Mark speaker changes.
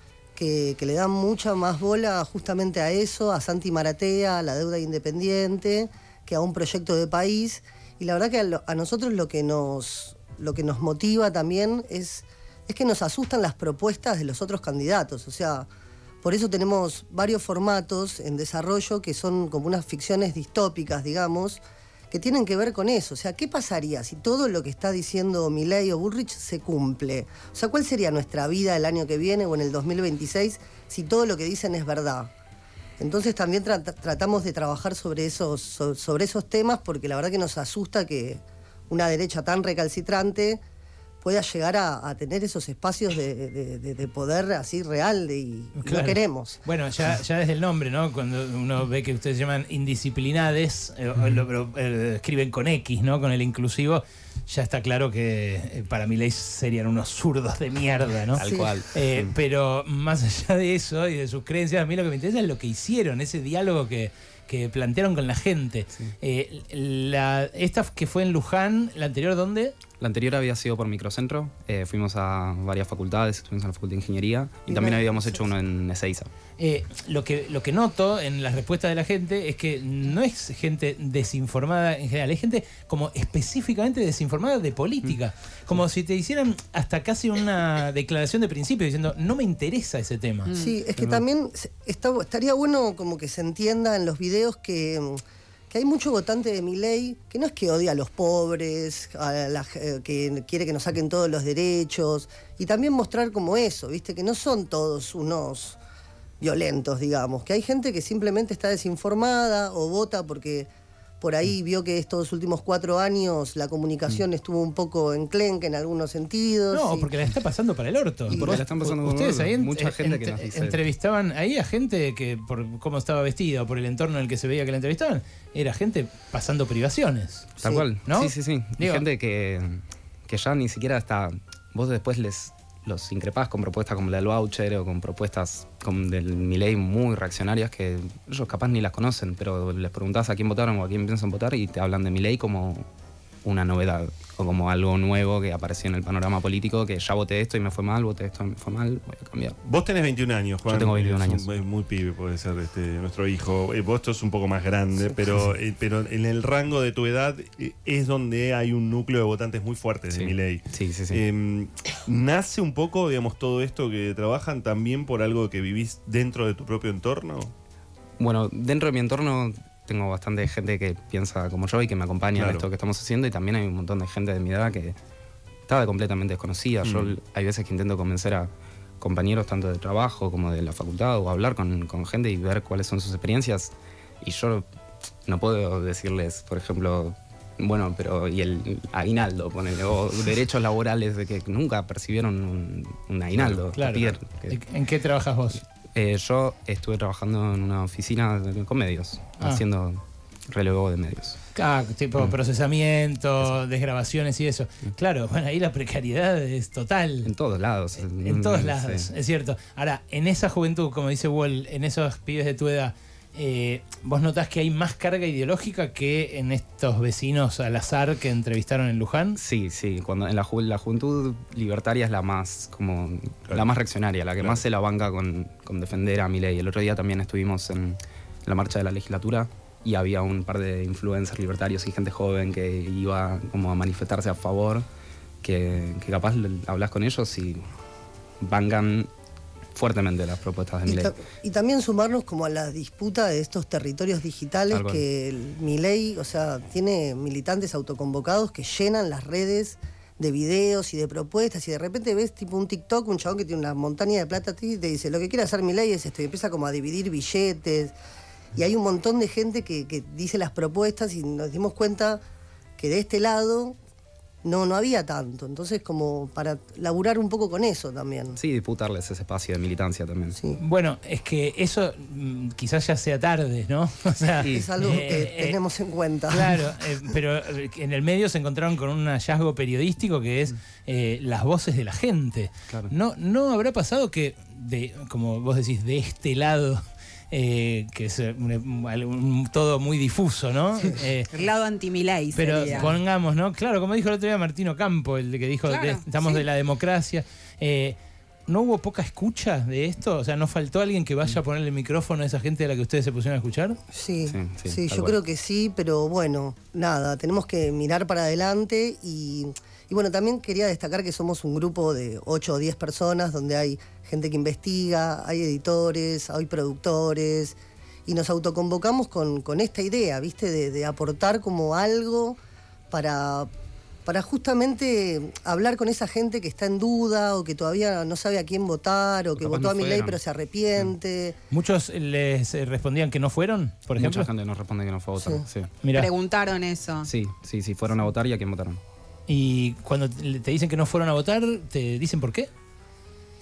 Speaker 1: que, que le dan mucha más bola justamente a eso, a Santi Maratea, a la deuda independiente, que a un proyecto de país. Y la verdad que a, nosotros lo que nos, lo que nos motiva también es, es que nos asustan las propuestas de los otros candidatos. O sea, por eso tenemos varios formatos en desarrollo que son como unas ficciones distópicas, digamos, que tienen que ver con eso. O sea, ¿qué pasaría si todo lo que está diciendo Milei o Bullrich se cumple? O sea, ¿cuál sería nuestra vida el año que viene o en el 2026 si todo lo que dicen es verdad? Entonces también tra- tratamos de trabajar sobre esos, so- sobre esos temas porque la verdad que nos asusta que una derecha tan recalcitrante pueda llegar a, a tener esos espacios de, de- de- de poder así real y
Speaker 2: Claro.
Speaker 1: no queremos.
Speaker 2: Bueno, ya, ya desde el nombre, ¿no? Cuando uno ve que ustedes llaman indisciplinades, eh, o lo- lo- eh, escriben con X, ¿no? Con el inclusivo, ya está claro que eh, para mi ley serían unos zurdos de mierda, ¿no?
Speaker 3: Tal cual.
Speaker 2: Eh, Pero más allá de eso y de sus creencias, a mí lo que me interesa es lo que hicieron, ese diálogo que, que plantearon con la gente. Eh, la, esta que fue en Luján, la anterior, ¿dónde?
Speaker 3: La anterior había sido por microcentro, eh, fuimos a varias facultades, estuvimos en la Facultad de Ingeniería y
Speaker 1: Y
Speaker 3: también
Speaker 1: no-
Speaker 3: habíamos hecho uno en Ezeiza.
Speaker 2: Eh, lo, que, lo que noto en las respuestas de la gente es que no es gente desinformada en general, es gente como específicamente desinformada de política. Como si te hicieran hasta casi una declaración de principio diciendo, no me interesa ese tema.
Speaker 1: Sí, es que también está- estaría bueno como que se entienda en los videos que, mm, que hay mucho votante de mi ley que no es que odia a los pobres, a la ge- que quiere que nos saquen todos los derechos, y también mostrar como eso, ¿viste? Que no son todos unos violentos, digamos, que hay gente que simplemente está desinformada o vota porque por ahí vio que estos últimos cuatro años la comunicación estuvo un poco enclenque en algunos sentidos.
Speaker 2: No,
Speaker 1: y-
Speaker 2: porque la está pasando para el orto.
Speaker 3: Y porque la están pasando
Speaker 2: Ustedes
Speaker 3: el orto.
Speaker 2: ahí
Speaker 3: Mucha
Speaker 2: en-
Speaker 3: gente que nos dice-
Speaker 2: entrevistaban ahí a gente que por cómo estaba vestida o por el entorno en el que se veía que la entrevistaban, era gente pasando privaciones.
Speaker 3: Tal
Speaker 1: Sí.
Speaker 3: cual.
Speaker 2: ¿No?
Speaker 3: Sí, sí, sí.
Speaker 2: Digo-
Speaker 3: gente que, que ya ni siquiera está. Vos después les, los increpás con propuestas como la del voucher o con propuestas como del Milei muy reaccionarias que ellos capaz ni las conocen, pero les preguntás a quién votaron o a quién piensan votar y te hablan de Milei como una novedad o como algo nuevo que apareció en el panorama político, que ya voté esto y me fue mal, voté esto y me fue mal, voy a cambiar.
Speaker 4: Vos tenés 21 años, Juan.
Speaker 3: Yo tengo 21
Speaker 4: Es un-
Speaker 3: años.
Speaker 4: Es muy pibe, puede ser este, nuestro hijo. Eh, Vos sos un poco más grande, pero, eh, pero en el rango de tu edad eh, es donde hay un núcleo de votantes muy fuertes de
Speaker 3: Sí.
Speaker 4: mi ley.
Speaker 3: Sí, sí, sí.
Speaker 4: ¿Nace un poco, digamos, todo esto que trabajan también por algo que vivís dentro de tu propio entorno?
Speaker 3: Bueno, dentro de mi entorno tengo bastante gente que piensa como yo y que me acompaña
Speaker 4: Claro.
Speaker 3: en esto que estamos haciendo y también hay un montón de gente de mi edad que estaba completamente desconocida. Yo
Speaker 4: Mm.
Speaker 3: hay veces que intento convencer a compañeros tanto de trabajo como de la facultad o hablar con, con gente y ver cuáles son sus experiencias y yo no puedo decirles, por ejemplo, bueno, pero y el aguinaldo, ponele, o derechos laborales de que nunca percibieron un, un aguinaldo.
Speaker 2: Claro.
Speaker 3: Que-
Speaker 2: ¿En qué trabajas vos?
Speaker 3: Eh, yo estuve trabajando en una oficina de- con medios,
Speaker 2: Ah.
Speaker 3: haciendo relevo de medios.
Speaker 2: Ah, tipo
Speaker 3: Mm.
Speaker 2: procesamiento, desgrabaciones y eso. Claro, bueno, ahí la precariedad es total.
Speaker 3: En todos lados.
Speaker 2: En todos
Speaker 3: Mm,
Speaker 2: lados,
Speaker 3: sí.
Speaker 2: es cierto. Ahora, en esa juventud, como dice Wall, en esos pibes de tu edad, eh, ¿vos notás que hay más carga ideológica que en estos vecinos al azar que entrevistaron en Luján?
Speaker 3: Sí, sí. Cuando en la, ju- la juventud libertaria es la más como la más reaccionaria, la que
Speaker 4: Claro.
Speaker 3: más se la banca con, con defender a Milei. El otro día también estuvimos en la marcha de la legislatura y había un par de influencers libertarios y gente joven que iba como a manifestarse a favor, que, que capaz hablas con ellos y bancan fuertemente las propuestas de
Speaker 1: Y,
Speaker 3: Milei.
Speaker 1: ta- y también sumarnos como a la disputa de estos territorios digitales
Speaker 3: Tal cual.
Speaker 1: que Milei, o sea, tiene militantes autoconvocados que llenan las redes de videos y de propuestas y de repente ves tipo un TikTok, un chabón que tiene una montaña de plata y te dice, lo que quiere hacer Milei es esto y empieza como a dividir billetes y hay un montón de gente que, que dice las propuestas y nos dimos cuenta que de este lado no, no había tanto, entonces como para laburar un poco con eso también.
Speaker 3: Sí, disputarles ese espacio de militancia también.
Speaker 2: Bueno, es que eso mm, quizás ya sea tarde, ¿no? O sea,
Speaker 1: Es algo
Speaker 2: eh,
Speaker 1: que
Speaker 2: eh,
Speaker 1: tenemos en cuenta.
Speaker 2: Claro, eh, pero en el medio se encontraron con un hallazgo periodístico que es eh, las voces de la gente. No, no habrá pasado que, de, como vos decís, de este lado, eh, que es eh, un- un- todo muy difuso, ¿no? Eh,
Speaker 5: El lado anti-Milei
Speaker 2: pero
Speaker 5: sería.
Speaker 2: pongamos, ¿no? Claro, como dijo el otro día Martino Campo, el de que dijo,
Speaker 5: Claro,
Speaker 2: de- estamos
Speaker 5: sí.
Speaker 2: de la democracia. Eh, ¿No hubo poca escucha de esto? O sea, ¿no faltó alguien que vaya a ponerle el micrófono a esa gente a la que ustedes se pusieron a escuchar?
Speaker 1: Sí,
Speaker 3: Sí, sí,
Speaker 1: yo
Speaker 3: cual.
Speaker 1: creo que sí, pero bueno, nada, tenemos que mirar para adelante y, y bueno, también quería destacar que somos un grupo de 8 o 10 personas donde hay gente que investiga, hay editores, hay productores y nos autoconvocamos con, con esta idea, ¿viste? De, de aportar como algo para, para justamente hablar con esa gente que está en duda o que todavía no sabe a quién votar o que
Speaker 3: capaz
Speaker 1: votó
Speaker 3: no
Speaker 1: a mi ley pero se arrepiente.
Speaker 2: Muchos les eh, respondían que no fueron, por ejemplo.
Speaker 3: Mucha gente nos responde que no fue a votar. Sí.
Speaker 5: Preguntaron eso.
Speaker 3: Sí, sí, sí, fueron a votar y a quién votaron.
Speaker 2: Y cuando te dicen que no fueron a votar, ¿te dicen por qué?